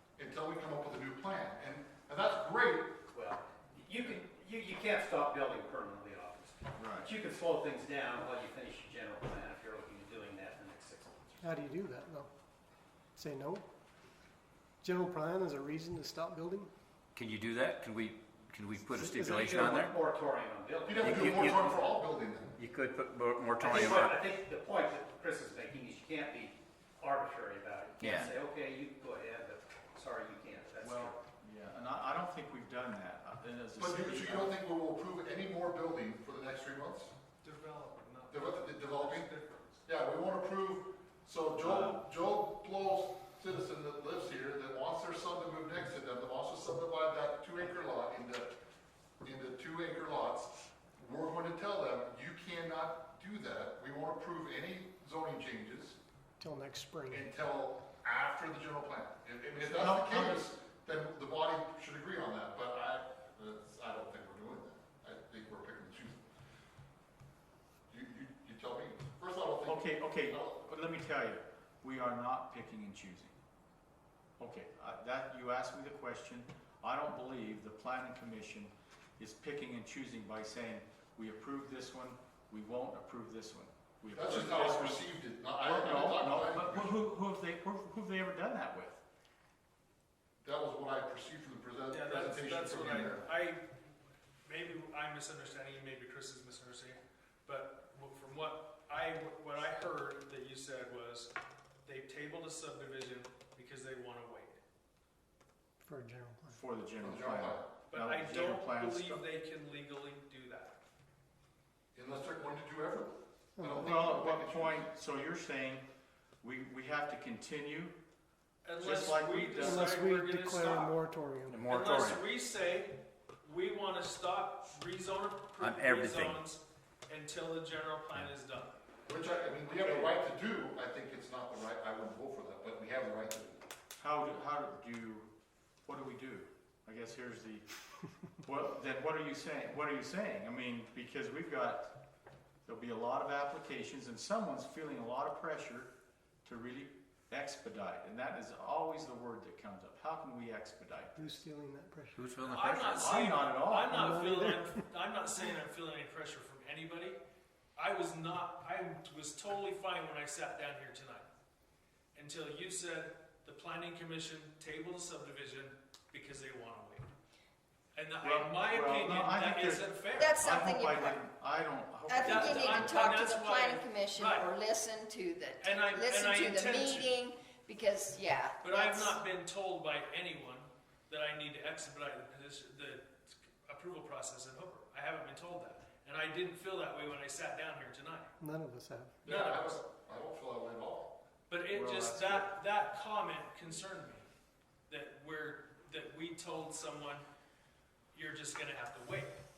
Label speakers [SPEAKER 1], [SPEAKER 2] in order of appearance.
[SPEAKER 1] until we come up with a new plan. And, and that's great.
[SPEAKER 2] Well, you can, you, you can't stop building permanently off this. But
[SPEAKER 1] Right.
[SPEAKER 2] you can slow things down while you finish your general plan if you're looking at doing that in the next six months.
[SPEAKER 3] How do you do that though? Say no? General plan is a reason to stop building?
[SPEAKER 4] Can you do that? Can we, can we put a
[SPEAKER 3] Is it-
[SPEAKER 4] stipulation on there?
[SPEAKER 2] Moratorium on
[SPEAKER 1] You'd
[SPEAKER 2] building.
[SPEAKER 1] have to do
[SPEAKER 4] You-
[SPEAKER 1] a
[SPEAKER 4] you-
[SPEAKER 1] moratorium for all building then.
[SPEAKER 4] You could put mor-
[SPEAKER 2] I think,
[SPEAKER 4] moratorium
[SPEAKER 2] what-
[SPEAKER 4] on
[SPEAKER 2] I think the point that Chris is making is you can't be arbitrary about it. You can't
[SPEAKER 4] Yeah.
[SPEAKER 2] say, okay, you can go ahead, but sorry, you can't. That's,
[SPEAKER 5] Well, yeah, and I, I don't think we've done that, uh, and as a
[SPEAKER 1] But you, so
[SPEAKER 5] city, uh,
[SPEAKER 1] you don't think we will approve any more building for the next three months?
[SPEAKER 6] Develop, not.
[SPEAKER 1] Develop- de- developing?
[SPEAKER 6] There's difference.
[SPEAKER 1] Yeah, we won't approve, so Joe, Joe Blow citizen that lives here, that wants their son to move next to them, that wants to subdivide that two acre lot into, into two acre lots, we're going to tell them, you cannot do that, we won't approve any zoning changes
[SPEAKER 3] Till next spring.
[SPEAKER 1] until after the general plan. If, if- if that's the case, then the body should agree on that, but I, that's- I don't think we're doing that, I think we're picking and choosing. You, you, you tell me, first of all, I don't think.
[SPEAKER 5] okay, okay,
[SPEAKER 1] Well-
[SPEAKER 5] but let me tell you, we are not picking and choosing. Okay, I- that, you asked me the question, I don't believe the planning commission is picking and choosing by saying, we approve this one, we won't approve this one. We
[SPEAKER 1] That's just
[SPEAKER 5] approve
[SPEAKER 1] how I
[SPEAKER 5] this one."
[SPEAKER 1] perceived it. No, I,
[SPEAKER 5] Well,
[SPEAKER 1] I
[SPEAKER 5] No,
[SPEAKER 1] talked
[SPEAKER 5] no,
[SPEAKER 1] about
[SPEAKER 5] but
[SPEAKER 1] it.
[SPEAKER 5] who, who have they, who who have they ever done that with?
[SPEAKER 1] That was what I perceived from the present,
[SPEAKER 6] Yeah, that's,
[SPEAKER 1] presentation
[SPEAKER 6] that's
[SPEAKER 1] from
[SPEAKER 6] what I,
[SPEAKER 1] the mayor.
[SPEAKER 6] I, maybe I'm misunderstanding, you, maybe Chris is misunderstanding, but wh- from what I, what I heard that you said was, they tabled a subdivision because they wanna wait.
[SPEAKER 3] For a general plan.
[SPEAKER 5] For the general
[SPEAKER 1] From the general
[SPEAKER 5] plan.
[SPEAKER 1] plan.
[SPEAKER 6] But
[SPEAKER 5] Now,
[SPEAKER 6] I
[SPEAKER 5] the general
[SPEAKER 6] don't
[SPEAKER 5] plan
[SPEAKER 6] believe
[SPEAKER 5] stuff-
[SPEAKER 6] they can legally do that.
[SPEAKER 1] Unless they're going to do everything. I don't think
[SPEAKER 5] Well, at
[SPEAKER 1] we can
[SPEAKER 5] what
[SPEAKER 1] choose.
[SPEAKER 5] point, so you're saying we, we have to continue?
[SPEAKER 6] Unless
[SPEAKER 5] like
[SPEAKER 6] we
[SPEAKER 5] we've done.
[SPEAKER 6] decide
[SPEAKER 3] Unless we
[SPEAKER 6] we're gonna
[SPEAKER 3] declare a
[SPEAKER 6] stop.
[SPEAKER 3] moratorium.
[SPEAKER 4] a
[SPEAKER 6] Unless
[SPEAKER 4] moratorium?
[SPEAKER 6] we say, we wanna stop rezone,
[SPEAKER 4] On
[SPEAKER 6] appro-
[SPEAKER 4] everything.
[SPEAKER 6] rezones until the general plan is done.
[SPEAKER 1] Which I, I mean, we have the right to do, I think it's not the right, I wouldn't vote for that, but we have the right to do.
[SPEAKER 5] How, do how do you, what do we do? I guess here's the, well, then what are you saying, what are you saying? I mean, because we've got, there'll be a lot of applications and someone's feeling a lot of pressure to really expedite. And that is always the word that comes up. How can we expedite?
[SPEAKER 3] Who's feeling that pressure?
[SPEAKER 4] Who's feeling the
[SPEAKER 6] I'm
[SPEAKER 4] pressure?
[SPEAKER 6] not saying,
[SPEAKER 5] not at all.
[SPEAKER 6] I'm not
[SPEAKER 3] I'm not
[SPEAKER 6] feeling,
[SPEAKER 3] either.
[SPEAKER 6] I'm not saying I'm feeling any pressure from anybody. I was not, I was totally fine when I sat down here tonight. Until you said the planning commission tabled a subdivision because they wanna wait. And that-
[SPEAKER 5] Well,
[SPEAKER 6] in my
[SPEAKER 5] well, no,
[SPEAKER 6] opinion,
[SPEAKER 5] I
[SPEAKER 6] that
[SPEAKER 5] think there's-
[SPEAKER 6] isn't fair.
[SPEAKER 7] That's
[SPEAKER 5] I
[SPEAKER 7] something
[SPEAKER 5] hope
[SPEAKER 7] you
[SPEAKER 5] I
[SPEAKER 7] put-
[SPEAKER 5] didn't- I don't, I hope.
[SPEAKER 7] I think
[SPEAKER 6] That-
[SPEAKER 7] you need
[SPEAKER 6] I'm-
[SPEAKER 7] to talk to
[SPEAKER 6] that's
[SPEAKER 7] the
[SPEAKER 6] why-
[SPEAKER 7] planning commission
[SPEAKER 6] right.
[SPEAKER 7] or listen to
[SPEAKER 6] And I-
[SPEAKER 7] the, listen
[SPEAKER 6] and I
[SPEAKER 7] to the
[SPEAKER 6] intend to.
[SPEAKER 7] meeting, because, yeah.
[SPEAKER 6] But I have
[SPEAKER 7] that's-
[SPEAKER 6] not been told by anyone that I need to expedite the position, the approval process in Hooper. I haven't been told that. And I didn't feel that way when I sat down here tonight.
[SPEAKER 3] None of us have.
[SPEAKER 6] None
[SPEAKER 1] I
[SPEAKER 6] of us.
[SPEAKER 1] don't, I don't feel that way at all.
[SPEAKER 6] But it
[SPEAKER 5] Well,
[SPEAKER 6] just,
[SPEAKER 5] that's
[SPEAKER 6] that, that comment concerned me. That we're, that we told someone, you're just gonna have to wait.